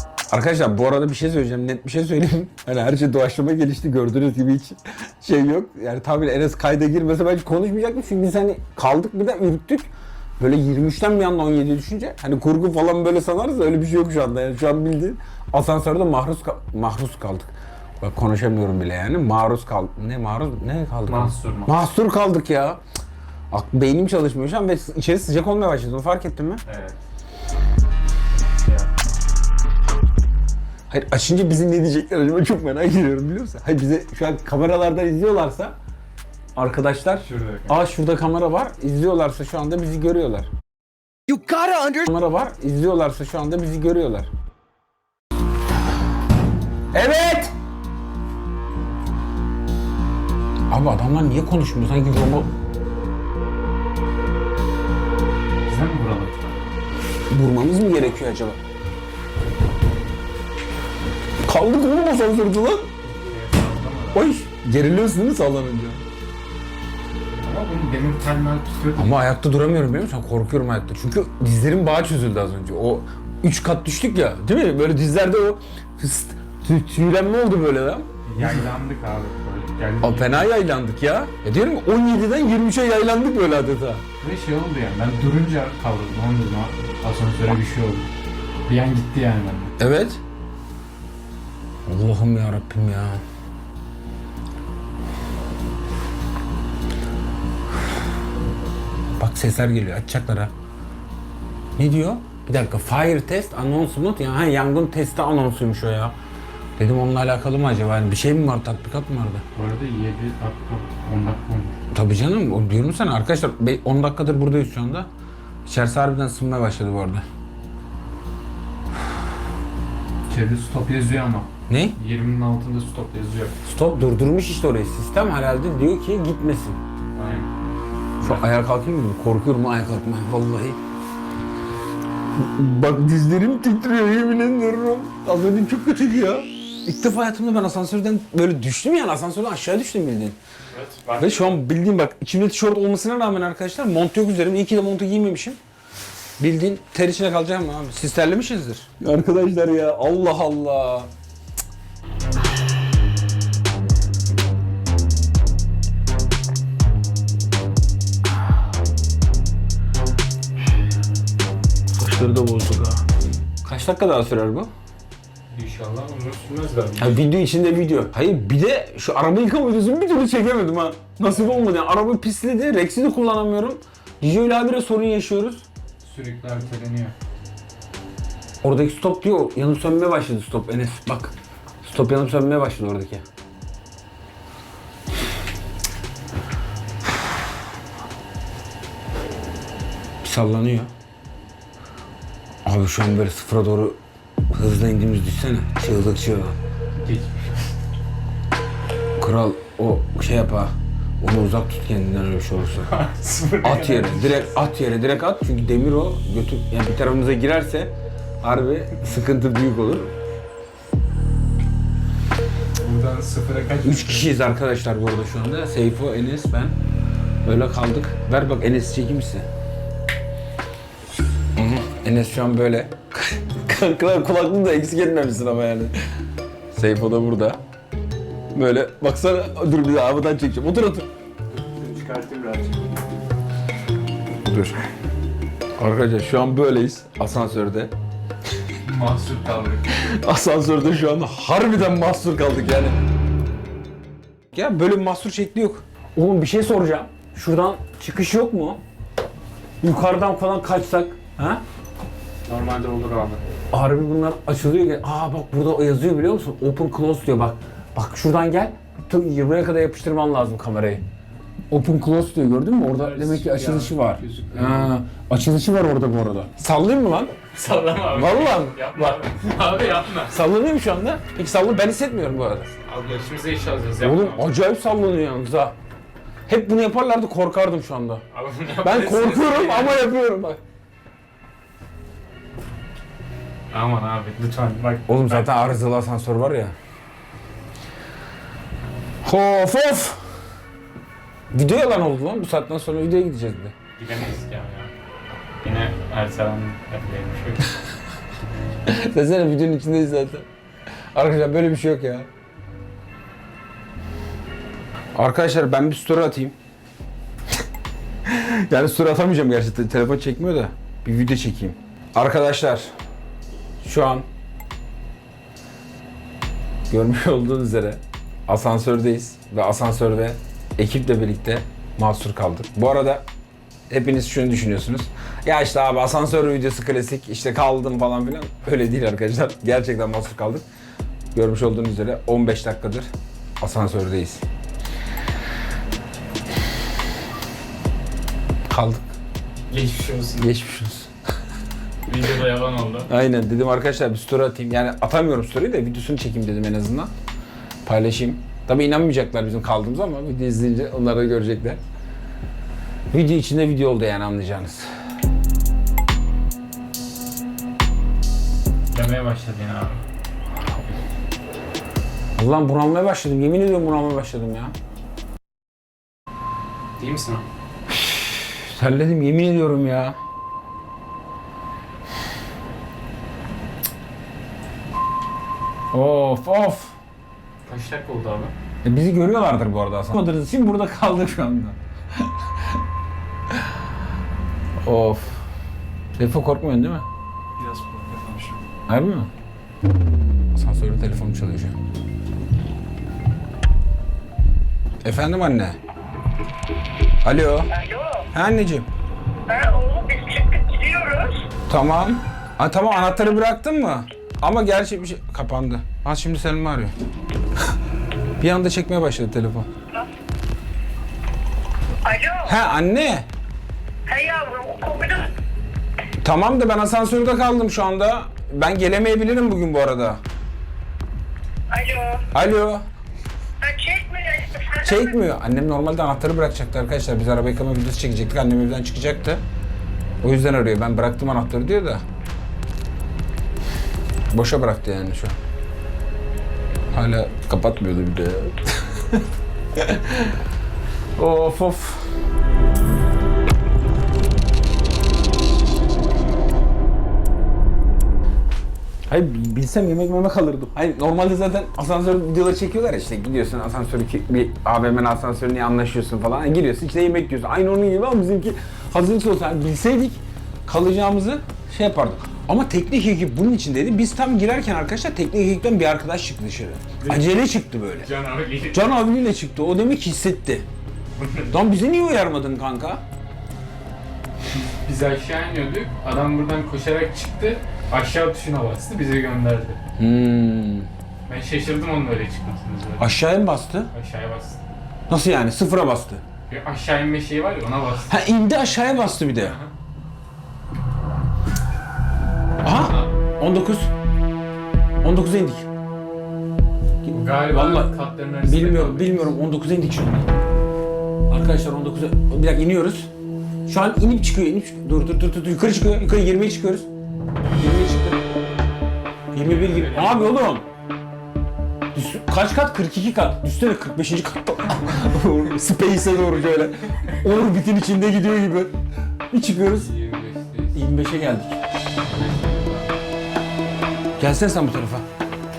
Arkadaşlar bu arada bir şey söyleyeceğim. Net bir şey söyleyeyim. Hani her şey doğaçlama gelişti. Gördüğünüz gibi hiç şey yok. Yani tabii Enes kayda girmese belki konuşmayacaktım. Çünkü biz hani kaldık bir de ürktük. Böyle 23'ten bir anda 17'ye düşünce hani kurgu falan böyle sanarız da öyle bir şey yok şu anda. Yani şu an bildiğin asansörde mahruz ka- mahruz kaldık. Bak konuşamıyorum bile yani. Maruz kaldık. Ne maruz ne kaldık? Mahsur, mahsur. Mahsur kaldık ya. Ak- Beynim çalışmıyor şu an ve içeri sıcak olmaya başladı. Onu fark ettin mi? Evet. Hayır açınca bizi ne diyecekler acaba çok merak ediyorum biliyor musun? Hayır bize şu an kameralardan izliyorlarsa arkadaşlar şurada. Aa şurada kamera var. İzliyorlarsa şu anda bizi görüyorlar. You gotta under. Kamera var. İzliyorlarsa şu anda bizi görüyorlar. Evet. Abi adamlar niye konuşmuyor? Sanki Roma Bize mi vuralım? vurmamız mı gerekiyor acaba? Kaldık oğlum asansörde lan. Oy. Geriliyorsun değil mi sallanınca? Ama bunu tutuyordu. Ama ayakta duramıyorum biliyor musun? Korkuyorum ayakta. Çünkü dizlerim bağı çözüldü az önce. O üç kat düştük ya. Değil mi? Böyle dizlerde o fıst, tü, tüylenme oldu böyle lan. Yaylandık abi. Böyle geldik. Aa, fena yaylandık ya. Ya diyorum ya, 17'den 23'e yaylandık böyle adeta. Ve şey oldu yani ben durunca kavradım. Onun dedim asansöre bir şey oldu. Bir an gitti yani benden. Evet. Allah'ım ya Rabbim ya. Sesler geliyor. Açacaklar ha. Ne diyor? Bir dakika. Fire test announcement. Ya, ha, yangın testi anonsuymuş o ya. Dedim onunla alakalı mı acaba? Yani bir şey mi var? Tatbikat mı vardı? Bu arada 7 dakika 10 dakika olmuş. Tabii canım. O, diyorum sana arkadaşlar. be- 10 dakikadır buradayız şu anda. İçerisi harbiden ısınmaya başladı bu arada. İçeride stop yazıyor ama. Ne? 20'nin altında stop yazıyor. Stop durdurmuş işte orayı. Sistem herhalde diyor ki gitmesin. Şu ayağa kalkayım mı? Korkuyorum ayağa kalkmaya vallahi. Bak dizlerim titriyor yemin ediyorum. Az önce çok kötüydü ya. İlk defa hayatımda ben asansörden böyle düştüm yani asansörden aşağı düştüm bildiğin. Evet. Ben Ve şu an bildiğin bak içimde tişört olmasına rağmen arkadaşlar mont yok üzerimde. İyi ki de montu giymemişim. Bildiğin ter içine kalacağım abi. Siz terlemişsinizdir. Arkadaşlar ya Allah Allah. Saçları da bozduk ha. Kaç dakika daha sürer bu? inşallah uzun sürmez galiba. Ha, video içinde video. Hayır bir de şu araba yıkama videosunu bir türlü çekemedim ha. Nasip olmadı yani. Araba pisledi, Rex'i de kullanamıyorum. Dijo ile habire sorun yaşıyoruz. Sürekli erteleniyor. Oradaki stop diyor, yanıp sönmeye başladı stop Enes. Bak, stop yanıp sönmeye başladı oradaki. Bir sallanıyor. Abi şu an böyle sıfıra doğru hızla indiğimiz düşsene. Çığlık çığlık. Kral o şey yap ha. Onu uzak tut kendinden öyle bir şey olursa. At yere, direkt at yere, direkt at. Çünkü demir o. Götür, yani bir tarafımıza girerse harbi sıkıntı büyük olur. Buradan sıfıra kaç? Üç kişiyiz arkadaşlar bu arada şu anda. Seyfo, Enes, ben. Böyle kaldık. Ver bak Enes çekeyim size. Enes şu an böyle. Kanka kulaklığını da eksik etmemişsin ama yani. Seyfo da burada. Böyle baksana dur bir daha havadan çekeceğim. Otur otur. Çıkartayım birazcık. Dur. Arkadaşlar şu an böyleyiz asansörde. Mahsur kaldık. Asansörde şu an harbiden mahsur kaldık yani. Ya böyle bir mahsur şekli yok. Oğlum bir şey soracağım. Şuradan çıkış yok mu? Yukarıdan falan kaçsak. Ha? Normalde olur abi. Harbi bunlar açılıyor. ya. Aa bak burada yazıyor biliyor musun? Open close diyor bak. Bak şuradan gel. Tı- Buraya kadar yapıştırman lazım kamerayı. Open close diyor gördün mü? Orada Evet, demek ki açılışı var. gözüküyor. Ha, açılışı var orada bu arada. Sallayayım mı lan? Sallama abi. Vallahi mi? Yapma abi. abi yapma. Sallanıyor mu şu anda? Peki sallan ben hissetmiyorum bu arada. Abi başımıza iş alacağız yapma. Oğlum acayip sallanıyor yalnız ha. Hep bunu yaparlardı korkardım şu anda. Abi bunu. Ben korkuyorum ama yapıyorum bak. Aman abi lütfen bak. Oğlum zaten arızalı asansör var ya. Of of. Video yalan oldu lan. Bu saatten sonra videoya gideceğiz de. Gidemeyiz ki ya. Yine ertelen yapmayalım bir şey. yok. Desene videonun içindeyiz zaten. Arkadaşlar böyle bir şey yok ya. Arkadaşlar ben bir story atayım. yani story atamayacağım gerçekten. Telefon çekmiyor da. Bir video çekeyim. Arkadaşlar şu an görmüş olduğunuz üzere asansördeyiz ve asansörde ekiple birlikte mahsur kaldık. Bu arada Hepiniz şunu düşünüyorsunuz. Ya işte abi asansör videosu klasik işte kaldım falan filan. Öyle değil arkadaşlar. Gerçekten mahsur kaldık. Görmüş olduğunuz üzere 15 dakikadır asansördeyiz. Kaldık. Geçmiş olsun. Geçmiş olsun. Videoda yalan oldu. Aynen dedim arkadaşlar bir story atayım. Yani atamıyorum story'i de videosunu çekeyim dedim en azından. Paylaşayım. Tabi inanmayacaklar bizim kaldığımız ama video izleyince onlar da görecekler. Video içinde video oldu yani anlayacağınız. Demeye başladı yine abi. Allah'ım bunalmaya başladım. Yemin ediyorum bunalmaya başladım ya. Değil misin abi? Terledim yemin ediyorum ya. Of of. Kaç dakika oldu abi? E bizi görüyorlardır bu arada aslında. Şimdi burada kaldık şu anda. of. Telefon korkmuyorsun değil mi? Biraz korkuyorum şu an. Harbi mi? Asansörde telefonum çalıyor şu an. Efendim anne. Alo. Alo. Ha anneciğim. Ha, oğlum biz çıktık gidiyoruz. Tamam. Ha, tamam anahtarı bıraktın mı? Ama gerçi bir şey kapandı. Ha şimdi Selma arıyor. bir anda çekmeye başladı telefon. Alo. Ha anne. Hey yavrum okudun. Tamam da ben asansörde kaldım şu anda. Ben gelemeyebilirim bugün bu arada. Alo. Alo. Ha, çekme. Sen- Çekmiyor. Annem normalde anahtarı bırakacaktı arkadaşlar. Biz araba yıkama videosu çekecektik. Annem evden çıkacaktı. O yüzden arıyor. Ben bıraktım anahtarı diyor da. Boşa bıraktı yani şu an. Hala kapatmıyordu bir de ya. of of. Hayır bilsem yemek memek alırdım. Hayır normalde zaten asansör videoları çekiyorlar ya işte gidiyorsun asansörü bir AVM'nin asansörüne anlaşıyorsun falan. Yani giriyorsun işte yemek yiyorsun. Aynı onun gibi ama bizimki hazırlıksız olsa yani bilseydik kalacağımızı şey yapardık. Ama teknik ekip bunun içindeydi. Biz tam girerken arkadaşlar teknik ekipten bir arkadaş çıktı dışarı. Acele çıktı böyle. Can abi Can abiyle çıktı. O demek hissetti. Lan bizi niye uyarmadın kanka? biz aşağı iniyorduk. Adam buradan koşarak çıktı. Aşağı tuşuna bastı. Bize gönderdi. Hmm. Ben şaşırdım onun öyle çıkmasını zaten. Aşağıya mı bastı? Aşağıya bastı. Nasıl yani? Sıfıra bastı. Bir aşağı inme şeyi var ya ona bastı. Ha indi aşağıya bastı bir de. 19. 19'a indik. Galiba Vallahi katların arasında. Bilmiyorum, bilmiyorum. 19'a indik şu anda. Arkadaşlar 19'a... Bir dakika iniyoruz. Şu an inip çıkıyor, inip çıkıyor. Dur dur dur dur. Yukarı çıkıyor. Yukarı 20'ye çıkıyoruz. 20'ye çıktı. 21 gibi. Yapıyor oğlum? Düş, kaç kat? 42 kat. Düşsene 45. katta. Space'e doğru şöyle. Orbitin içinde gidiyor gibi. Bir çıkıyoruz. 25'teyiz. 25'e geldik. Gelsene sen bu tarafa.